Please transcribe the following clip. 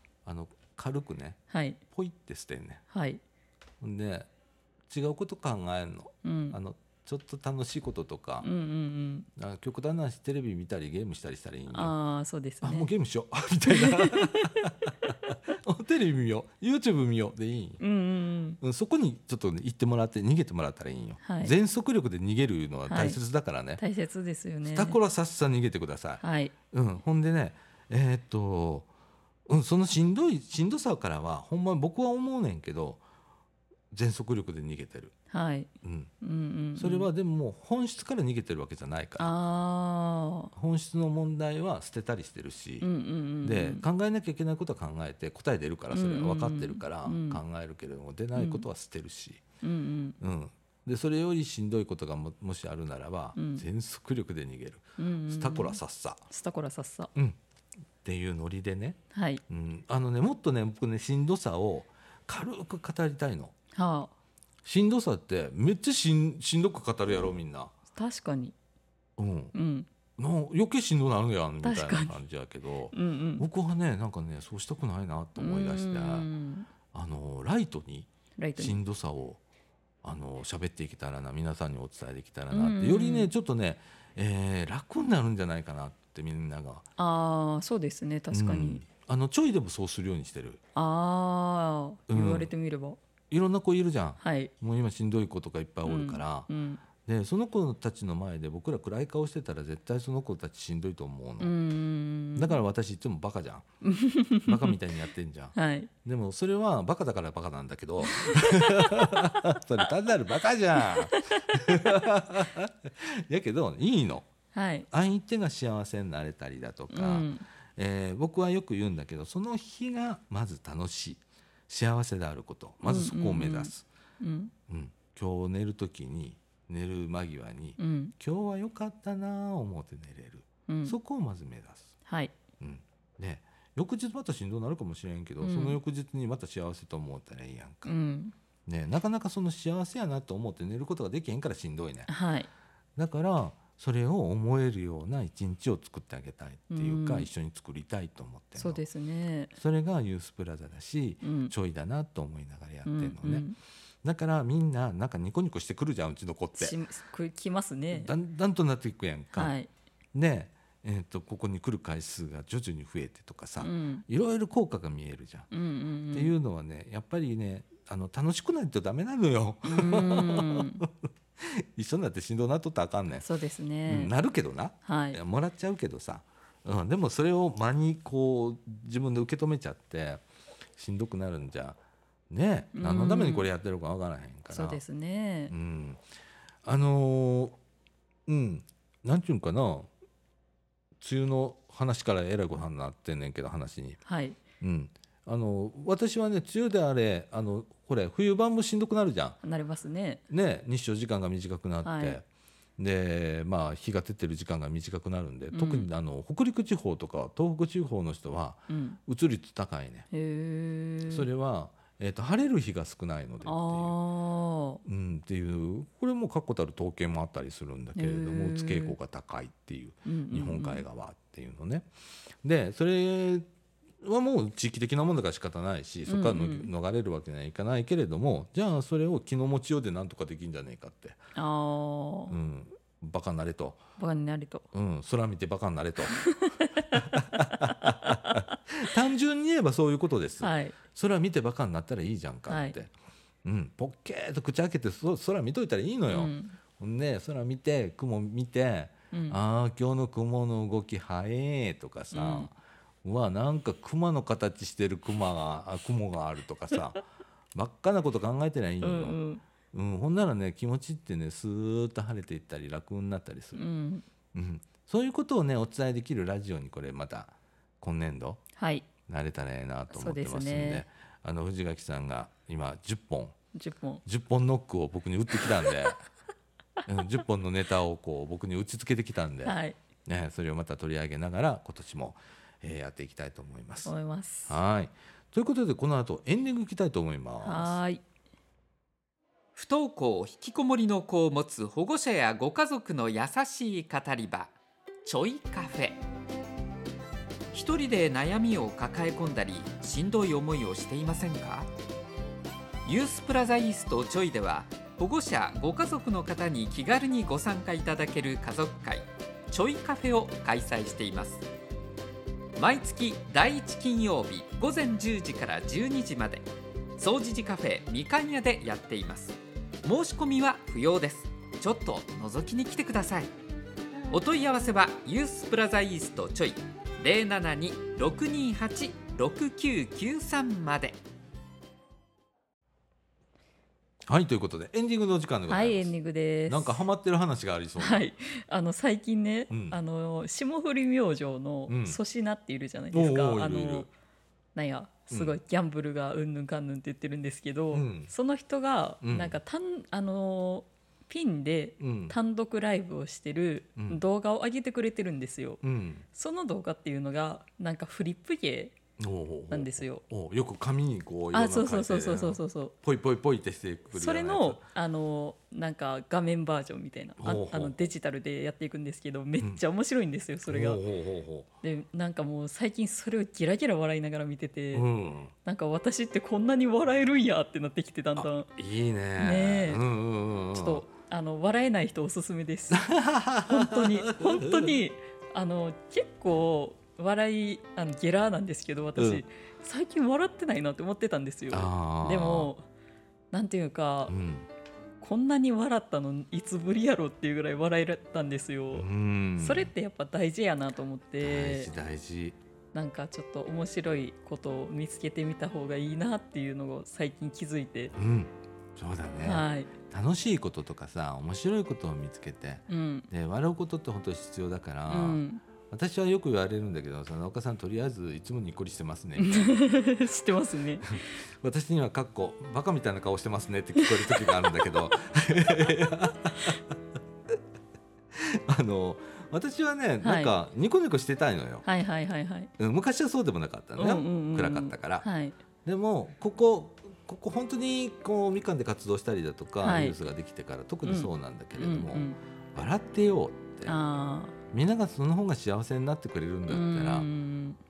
あの軽くねはい。ポイって捨てんねんはい。ほんで違うこと考えんのうん。あのちょっと楽しいこととかうん、うんあ極端な話テレビ見たりゲームしたりしたらいいんうよん。あ ああ、そうですね。もうゲームしようみたいなおテテレビ見よう YouTube 見ようでいいんようんうんうんそこにちょっとね行ってもらって逃げてもらったらいいんよ、はい全速力で逃げるのは大切だからね、大切ですよねスタコラさっさ逃げてください、はいうん、ほんでねえーっと、うん、そのしんどいしんどさからはほんま僕は思うねんけど全速力で逃げてる、はいうん、うんうんうんそれはでももう本質から逃げてるわけじゃないから、あ本質の問題は捨てたりしてるし、あうんうんうんで考えなきゃいけないことは考えて答え出るからそれはうんうんうん分かってるからうん考えるけれども出ないことは捨てるし、うんうんうん、でそれよりしんどいことがももしあるならばうん全速力で逃げるうんうんうんスタコラさっさ、スタコラさっさうん、っていうノリでね、はいうん、あのねもっとね僕ねしんどさを軽く語りたいの。はあしんどさってめっちゃしんしんどく語るやろみんな。確かにうん、うんなん余計しんどなるやんみたいな確かに感じやけどうんうん僕はねなんかねそうしたくないなと思い出して。うんあのライトにライトにしんどさをあの喋っていけたらな皆さんにお伝えできたらうんなうっんうてんよりねちょっとね、えー楽になるんじゃないかなってみんながああそうですね確かに、うんあのちょいでもそうするようにしてるああうん言われてみれば、いろんな子いるじゃんはいもう今しんどい子とかいっぱいおるから、うんでその子たちの前で僕ら暗い顔してたら絶対その子たちしんどいと思うの、うんだから私いつもバカじ ゃんバカみたいにやってんじゃんらはいでもそれはバカだからバカなんだ けどそれ単なるバカじ ゃんやけどいいのはい相手が幸せになれたりだとか、うんえー僕はよく言うんだけどその日がまず楽しい幸せであることまずそこを目指す、うんうん今日寝る時に寝る間際に、うん今日は良かったなあ思って寝れる、うんそこをまず目指す。はいうん、で翌日またしんどなるかもしれんけど、うんその翌日にまた幸せと思ったらいいやんかう、んね、なかなかその幸せやなと思って寝ることができへんからしんどいねはいだからそれを思えるような一日を作ってあげたいっていうか、うん一緒に作りたいと思ってんのそうですねそれがユースプラザだし、うんちょいだなと思いながらやってうるのね、んうんだからみんななんかニコニコしてくるじゃんうちの子ってしくきますねだんだんとなっていくやんか、はいで、えー、とここに来る回数が徐々に増えてとかさ、うんいろいろ効果が見えるじゃんうんうんっていううのはねやっぱりねあの楽しくないとダメなのよ うん一緒になってしんどなっとったらあかんねん、そうです うねんなるけどな、はいいやもらっちゃうけどさ、うん、でもそれを間にこう自分で受け止めちゃってしんどくなるんじゃねえうん何のためにこれやってるかわからへんからそうですねうん、あのーうんなんていうんかな梅雨の話からえらいご飯になってんねんけど話に。はいうん、あの私はね梅雨であれあのこれ冬場もしんどくなるじゃん、なりますねね、日照時間が短くなって、はいでまあ、日が出てる時間が短くなるんで、うん特にあの北陸地方とか東北地方の人はうんうつ率高いね、へえそれは、えー、と晴れる日が少ないのでっていあう。あうん、っていうこれも確固たる統計もあったりするんだけれどへもうーつ傾向が高いっていう日日本海側っていうのね。でそれはもう地域的なものだから仕方ないしそこからのうんうん逃れるわけにはいかないけれども、じゃあそれを気の持ちようでなんとかできんじゃねえかって、ああ、うん、バカになれと、バカになるとうん、空見てバカになれと 単純に言えばそういうことです、はい空見てバカになったらいいじゃんかって、うん、ポッケーっと口開けてそ空見といたらいいのよ、うんほんで空見て雲見てうんああ今日の雲の動き早えとかさ、うわなんか熊の形してる熊があ雲があるとか さばっかなこと考えてりゃいいうんうのよ、んうんほんならね気持ちってねスーッと晴れていったり楽になったりすうる、んうんそういうことをねお伝えできるラジオにこれまた今年度はいなれたらええなと思ってますんそうでですねあの藤垣さんが今10本10本10本ノックを僕に打ってきたん で、うん、10本のネタをこう僕に打ちつけてきたんで。はいね、それをまた取り上げながら今年も、えーやっていきたいと思います。思いますははいということでこの後エンディングいきたいと思います。ーい不登校引きこもりの子を持つ保護者やご家族の優しい語り場ちょいカフェ一人で悩みを抱え込んだりしんどい思いをしていませんかユースプラザイーストちょいでは保護者ご家族の方に気軽にご参加いただける家族会ちょいカフェを開催しています毎月第1金曜日午前10時から12時まで総除寺カフェみかん屋でやっています申し込みは不要ですちょっと覗きに来てくださいお問い合わせはユースプラザイーストちょい072-628-6993まではいということでエンディングのお時間でござはいます、いエンディングですなんかハマってる話がありそうなはい、あの最近ね、うんあの霜降り明星のうん粗品っているじゃないですか、おうおうあいるいるのなんやすごいギャンブルがうんぬんかんぬんって言ってるんですけど、うんその人がうんなんかたん、あのピンでうん単独ライブをしてるうん動画を上げてくれてるんですよ。うんその動画っていうのがなんかフリップ芸おうおうおうなんですよ。おうよく紙にこういろんなあ、そうそうそう書そいうてねそうそうそう。ポイポイポイってしてくるようなやつそれのあのなんか画面バージョンみたいなあほうほうあのデジタルでやっていくんですけどめっちゃ面白いんですよ、それがほう。ほうほうほでなんかもう最近それをギラギラ笑いながら見てて、ううんなんか私ってこんなに笑えるんやってなってきてだんだん、いいねねえうんうんうんうんちょっとあの笑えない人おすすめです 本当に本当にあの結構笑いあのゲラなんですけど私、うん最近笑ってないなって思ってたんですよあーでもなんていうか、うんこんなに笑ったのいつぶりやろっていうぐらい笑えたんですよ、うんそれってやっぱ大事やなと思っ大て事大事なんかちょっと面白いことを見つけてみた方がいいなっていうのを最近気づいて、うんそうだね、はい、楽しいこととかさ面白いことを見つけてうん、で笑うことって本当に必要だから、うん、私はよく言われるんだけど「その岡さんとりあえずいつもにっこりしてますね」 知ってますね。私にはかっこバカみたいな顔してますね」って聞こえる時があるんだけど あの私はねなんかニコニコしてたいのよ、はいはいはいはい。うん昔はそうでもなかったのよ、うんうんうん暗かったから、はい、でもここここ本当にこうみかんで活動したりだとか、はいニュースができてから特にそうなんだけうんれうども、ん、笑ってよってああ、みんながその方が幸せになってくれるんだったら、うんうん